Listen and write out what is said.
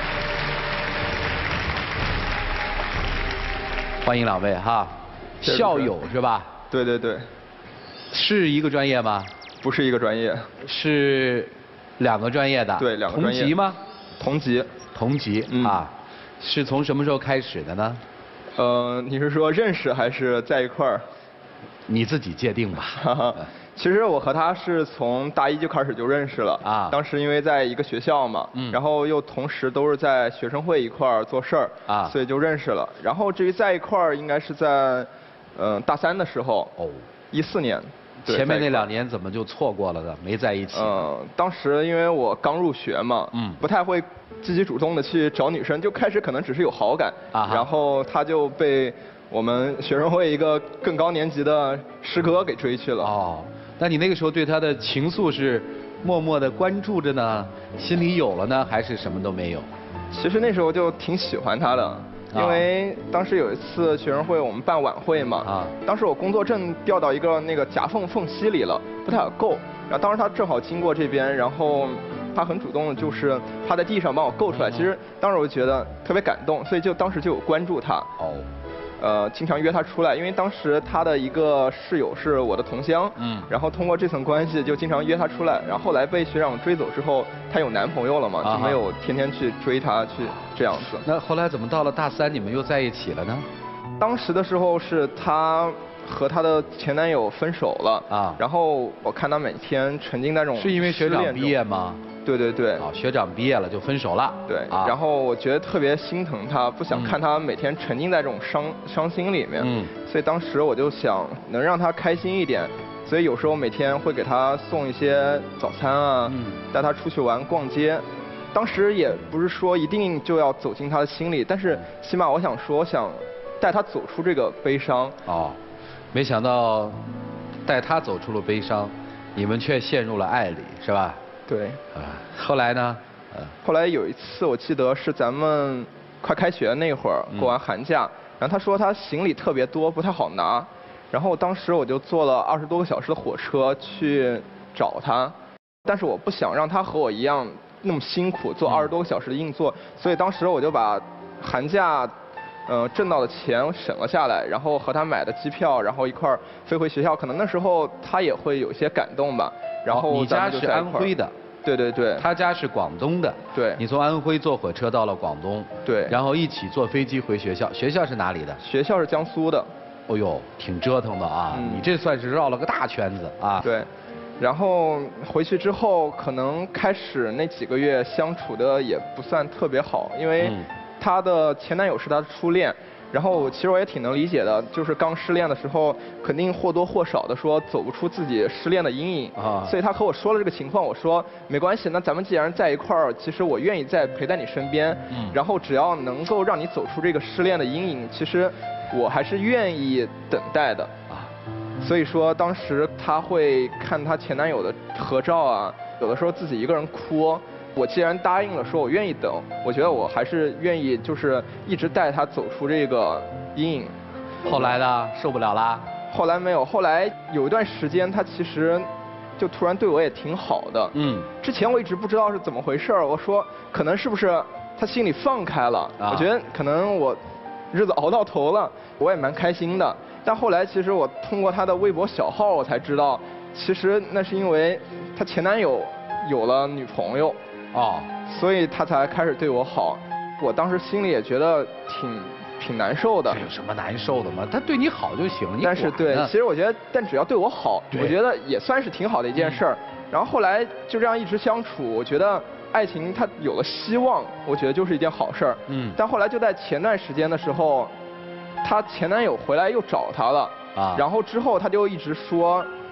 欢迎两位哈，校友是吧？对对对，是一个专业吗？不是一个专业，是两个专业的。对，两个专业。同级吗？同级。同级啊，是从什么时候开始的呢？呃，你是说认识还是在一块儿？你自己界定吧。其实我和他是从大一就开始就认识了啊。当时因为在一个学校嘛，嗯，然后又同时都是在学生会一块儿做事儿啊，所以就认识了。然后至于在一块儿，应该是在嗯大三的时候哦，一四年。前面那两年怎么就错过了呢？没在一起。嗯，当时因为我刚入学嘛，嗯，不太会积极主动的去找女生，就开始可能只是有好感，啊，然后他就被我们学生会一个更高年级的师哥给追去了。哦，那你那个时候对他的情愫是默默的关注着呢，心里有了呢，还是什么都没有？其实那时候就挺喜欢他的。因为当时有一次学生会，我们办晚会嘛，啊，当时我工作证掉到一个那个夹缝缝隙里了，不太好够。然后当时他正好经过这边，然后他很主动的，就是趴在地上帮我够出来。其实当时我就觉得特别感动，所以就当时就有关注他。哦。呃，经常约他出来，因为当时他的一个室友是我的同乡，嗯，然后通过这层关系就经常约他出来，然后后来被学长追走之后，她有男朋友了嘛，就没有天天去追她去这样子。那后来怎么到了大三你们又在一起了呢？当时的时候是她和她的前男友分手了啊，然后我看她每天沉浸在这种是因为学长毕业吗？对对对，啊，学长毕业了就分手了。对，然后我觉得特别心疼他，不想看他每天沉浸在这种伤伤心里面。嗯。所以当时我就想能让他开心一点，所以有时候每天会给他送一些早餐啊，带他出去玩逛街。当时也不是说一定就要走进他的心里，但是起码我想说，想带他走出这个悲伤。哦，没想到带他走出了悲伤，你们却陷入了爱里，是吧？对。啊，后来呢？后来有一次，我记得是咱们快开学那会儿，过完寒假，然后他说他行李特别多，不太好拿，然后当时我就坐了二十多个小时的火车去找他，但是我不想让他和我一样那么辛苦，坐二十多个小时的硬座，所以当时我就把寒假嗯挣到的钱省了下来，然后和他买的机票，然后一块儿飞回学校，可能那时候他也会有些感动吧。然后你家是安徽的。对对对，他家是广东的。对，你从安徽坐火车到了广东。对，然后一起坐飞机回学校。学校是哪里的？学校是江苏的。哦呦，挺折腾的啊！你这算是绕了个大圈子啊。对，然后回去之后，可能开始那几个月相处的也不算特别好，因为他的前男友是她的初恋。然后其实我也挺能理解的，就是刚失恋的时候，肯定或多或少的说走不出自己失恋的阴影。啊。所以她和我说了这个情况，我说没关系，那咱们既然在一块儿，其实我愿意再陪在你身边。嗯。然后只要能够让你走出这个失恋的阴影，其实我还是愿意等待的。啊。所以说当时她会看她前男友的合照啊，有的时候自己一个人哭。我既然答应了，说我愿意等，我觉得我还是愿意，就是一直带他走出这个阴影。后来呢，受不了啦？后来没有，后来有一段时间，他其实就突然对我也挺好的。嗯。之前我一直不知道是怎么回事我说可能是不是他心里放开了？啊。我觉得可能我日子熬到头了，我也蛮开心的。但后来其实我通过他的微博小号，我才知道，其实那是因为他前男友有了女朋友。哦，所以他才开始对我好，我当时心里也觉得挺挺难受的。这有什么难受的吗？他对你好就行。但是对，其实我觉得，但只要对我好，我觉得也算是挺好的一件事儿。然后后来就这样一直相处，我觉得爱情它有了希望，我觉得就是一件好事儿。嗯。但后来就在前段时间的时候，她前男友回来又找她了。啊。然后之后她就一直说，